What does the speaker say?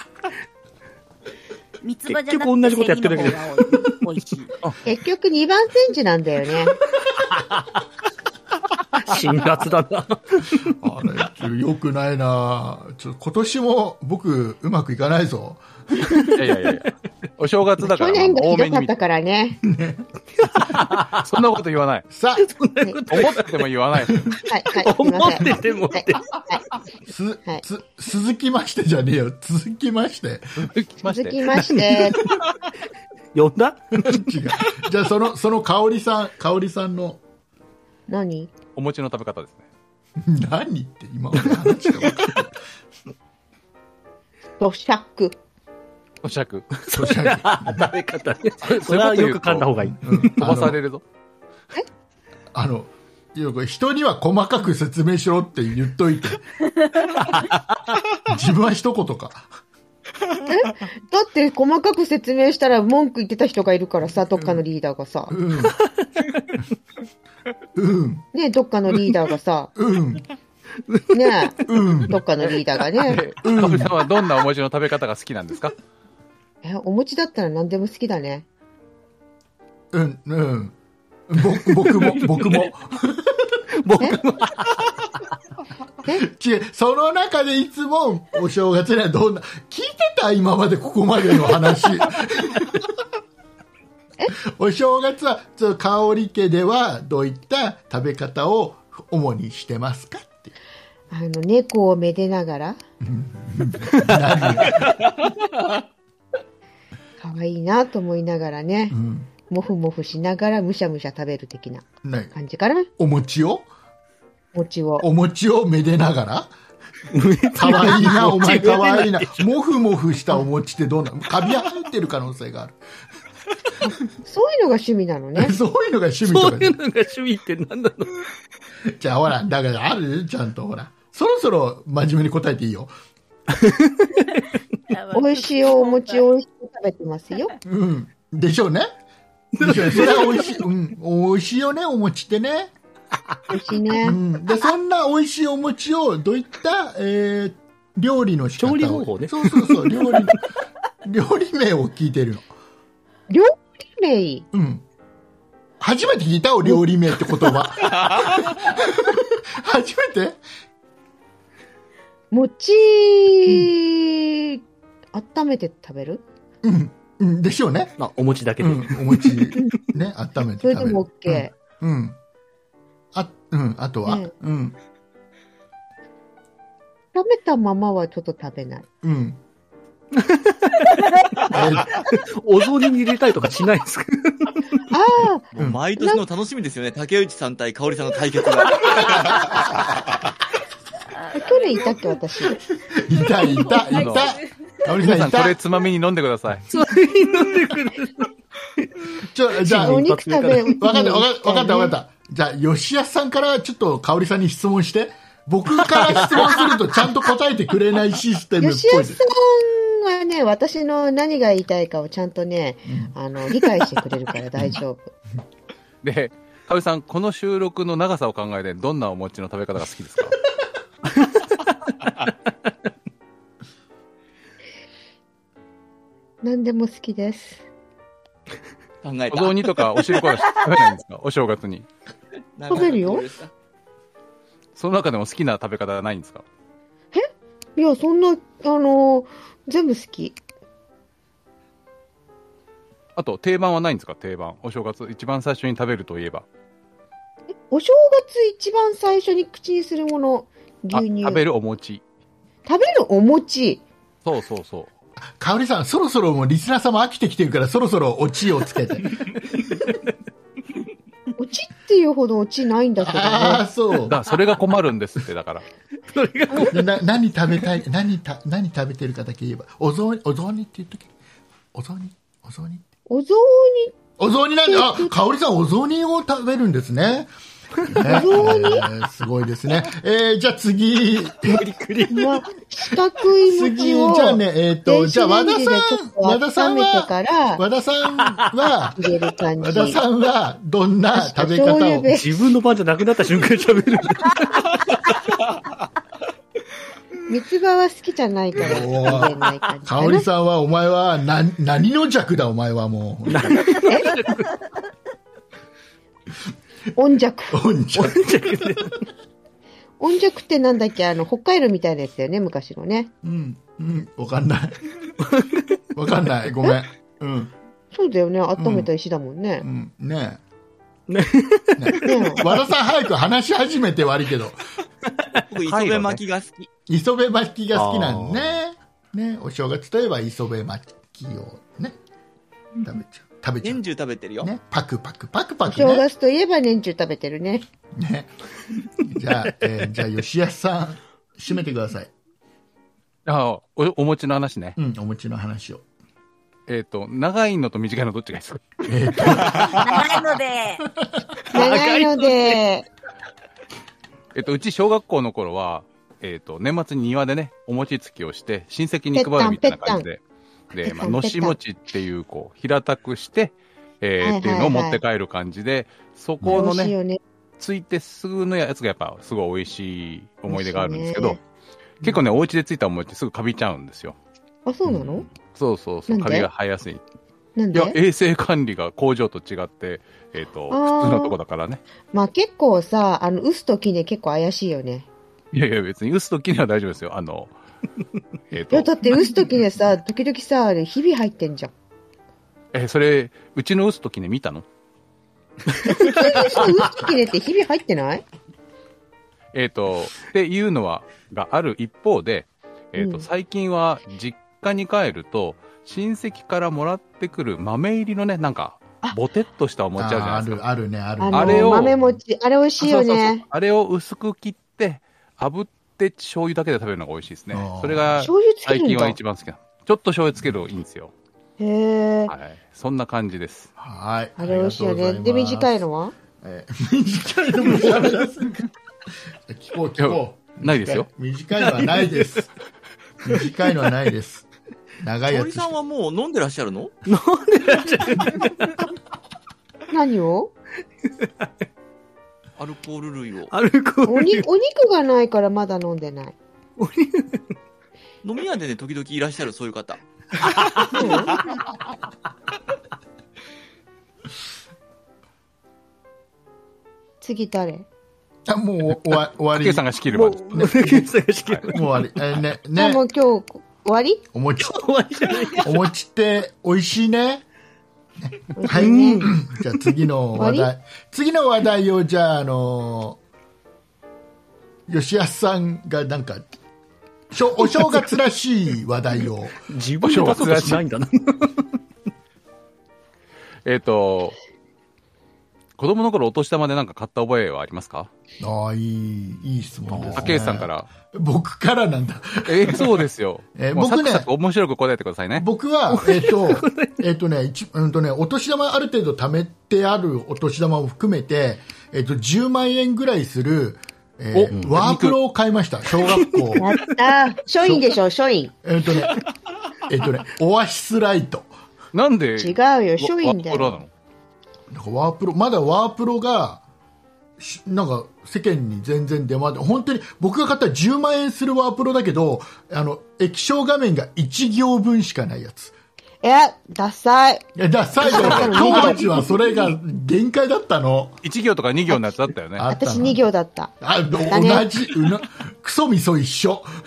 三つ葉じゃ結な局く同てじことやってるセけミどの方が多い。美味し い。結局二番煎じなんだよね。辛辣だな。 つ。あれ、よくないなちょっと今年も僕、うまくいかないぞ。いやいやいやいやお正月だか去ら、年が多めひどにか見ってた。からね。そんなこと言 わない。 さ思ってても言わない。はい、はい、すい思まっせん。ててもって。あ、すはい、す、続きましてじゃねえよ。続きまして。まし続て。きまして、呼んだ違う。じゃあ、その、その香織さん、香織さんの、何お餅の食べ方ですね。何って今まで話したことない咀嚼。おしゃく。咀嚼食べ方ね。 それはよく噛んだ方 がいい。うん 飛ばさあのれるぞ。あの、いやこれ人には細かく説明しろって言っと いて。自分は一言か。だって細かく説明したら文句言ってた人がいるからさ、どっかのリーダーがさ。うん。うん、ねどっかのリーダーがさ。うん、ねうん。どっかのリーダーがね。で、かぶさんはどんなお餅の食べ方が好きなん ですかえ、お餅だったら何でも好きだね。うん、うん。ぼ僕 も、僕も。え違う、その中でいつもお正月にはどんな、聞いてた今までここまでの話。お正月は、ちょっと香り家ではどういった食べ方を主にしてますかっていうあの、猫をめでながら。かわいいなと思いながらね、うん。もふもふしながらむしゃむしゃ食べる的なね、感じかな、お餅を餅を。お餅をめでながらかわいいな、お前かわいいな。もふもふしたお餅ってどうなのカビが入ってる可能性がある。。そういうのが趣味なのねそういうのが趣味とそかういうで。のが趣味って何な のじゃあほら、だからあるちゃんとほら。そろそろ真面目に答えていいよ。美味しいお餅を美味しく食べてますよ。うん。でしょうね。でしょうねそれは美味しい、うん。美味しいよね、お餅ってね。美味しいうね。ん。で、そんな美味しいお餅を、どういった、えー、料理の仕方を調理方法ねそうそうそう、料理 の、料理名を聞いてるの。料理うん。初めて聞いたよ、料理名って言葉。 初めて名、餅、温めて食べるうんうん。でしょうね。あお餅だけうで。ん。お餅、ね、温めて食そべる。れでも OK。うん。うん。あ、うん。あとは、ねうん。冷めたままはちょっと食べない。 うん。お雑煮に入れたりとかしないんですかああ、もう毎年の楽しみですよね。竹内さん対香織さんの対決が。去年いたっけ、私。いた、いた、いた。かおり皆さん、いさん、こたれ。つまみに飲んでください。そういうのでくる。ちょ、じゃあ、おわ肉食べ、かった、わかった、わかった、わた。かった。じゃあ、吉安さんからちょっと香織さんに質問して。僕から質問するとちゃんと答えてくれないシステムっ吉ぽい安でさす。んはね、私の何が言いたいかをちゃんとね、あの、理解してくれ るから大丈夫。で、かおりさん、この収録の長さを考えて、どんなお餅の食べ方が好きですか何でも好きです。考えおた。雑煮とかお汁粉は食べないんですかお正月に。食べるよその中でも好きな食べ方はないんですかいや、そんな、あの、全部好き。あと、定番はないんですか定番。お正月、一番最初に食べるといえば。お正月一番最初に口にするもの、あ牛乳。食べるお餅。食べるお餅。そうそうそう。かおりさん、そろそろもうリスナー様飽きてきてるから、そろそろオチをつけて。おちっていうほどおちないんだけどああ、ね。そうだ。から、それが困るんですって、だから。それがもう、な何食べたい何た何食べてるかだけ言えばお雑煮お雑煮って言っとけお雑煮お雑煮お雑お雑煮なんだあ香織さんお雑煮を食べるんです ねね、えーすごいですね。えー、じゃあ次、煮は四角い次、餅 じを。ゃあね、えっ、と、電じゃあ子和レン田ジでさちょっん、和田さんと温めては、から和田さんは、入れる感和 じ。田さんは、どんな食べ醤方油を、で自分の番じゃなくなった瞬間に喋る んだ。三つ葉は好きじゃないから入れない感香じかな織。さんは、お前は、な、何の弱だ、お前はもう。音弱。本弱音弱ってなんだっけあの、北海道みたいなやつだよね、昔のね。うん、うん、わかんない。わかんない、ごめん。うん、そうだよね、温めた石だもんねう。ん、ね ねえ。和田さん早く話し始めて悪いけど、僕、磯辺巻きが好き。磯辺巻きが好きなんね。ねお正月といえば磯辺巻きをね、食べちゃう。食べちゃ年中食べてるう。よ。ね、パクパクパクパおク正ね。月といえば年中食べて るね。ねじゃあ、えーじゃあ、吉安さん、締めてください。ああ、お、お餅の話ね。うん、お餅の話を。えっ、と、長いのと短いのどっちがいいです かえーと、 長いので、長いので、えっ、と、うち小学校の頃は、えっ、と、年末に庭でね、お餅つきをして、親戚に配るみたいな感じで、ぺったんぺっで、まあ、たんぺったんのし餅っていう、こう、平たくして、えーはいはいはいっていうのを持って帰る感じで、そこ美の味しいね、よね。ついてすぐのやつがやっぱ、すごい美味しい思い出があるんですけ美ど味、結構ね、お家でついたお餅すぐカビちゃうんですよ。あ、そうなの、そうそうそう、なんでカビが生えやすい。なんいや、で衛生管理が工場と違って、えっ、と、あー普通のとこだからね。まあ結構さ、あの、薄ときね、結構怪しいよね。いやいや、別に薄ときには大丈夫ですよ。あの、えっいとや、だ、って薄ときねさ、時々さ、日々入ってんじゃん。え、それ、うちの打つときね、見たの普通の人、ウッキレって日々入ってないえっ、と、っていうのは、がある一方で、えっ、と、うん最近は実家に帰ると、親戚からもらってくる豆入りのね、なんか、ぼてっとしたお餅あるじゃないあですか。る、あるね、あるあね。の、あれを豆餅、あれ美味しいよそうそうそねう。あれを薄く切って、炙って醤油だけで食べるのが美味しいですねあー。それが、醤油つけ最るん近はだ。一番好きな。ちょっと醤油つけるといいんですよ。へえ。はい。そんな感じです。はい。あれ美味しいよあね。りがとで、うござます短いのはえー短いのも喋らせる聞こう、聞こう。ないですよ。短いのはないです。短いのはないです。長い沙や織つし さんか。はもう飲んでらっしゃるの何をアルコール類を。アルコーお ルに、お肉がないからまだ飲んでない。飲み屋でね、時々いらっしゃる、そういう方。次誰あもう終わ終わり。竹内さんが仕切るまで。もう、竹内さんが仕切る。もう終わり。えー ね、あ、もねう、今日終わりお餅、終わりじゃない。お餅って美味しいね。はうい。 んじゃあ次の話終わ題。次の話題を、じゃあ、あのー吉安さんがなんか、しょお正月らしい話題 を。自分で出そうとしないんだな。えっ、と、子供の頃お年玉でなんか買った覚えはありますかああ、いい、いい質問です、ね。竹内さんか。ら。僕からなんだ。えーそうですよ。 えーもう僕ねサクサク面白く答えてくださいね。僕は、えっ、と、えっ、とね、一うんとね、お年玉ある程度貯めてあるお年玉を含めて、えっ、と、10万円ぐらいする、えーおワープロを買いました、小学校。 やったー。書院でしょ、書院。えっとね、えっ、とね、オアシスライト。なんで、違うよ、書院ワワだよ。ープロなのなんかワープロ、まだワープロが、しなんか世間に全然出回って、本当に僕が買った10万円するワープロだけど、あの、液晶画面が1行分しかないやつ。え、ダサい。いや、だ最後、当時はそれが限界だったの。 1行とか2行のやつだったよね。あった私の2行だった。あ、どだね同じ、うな、クソみそ一緒。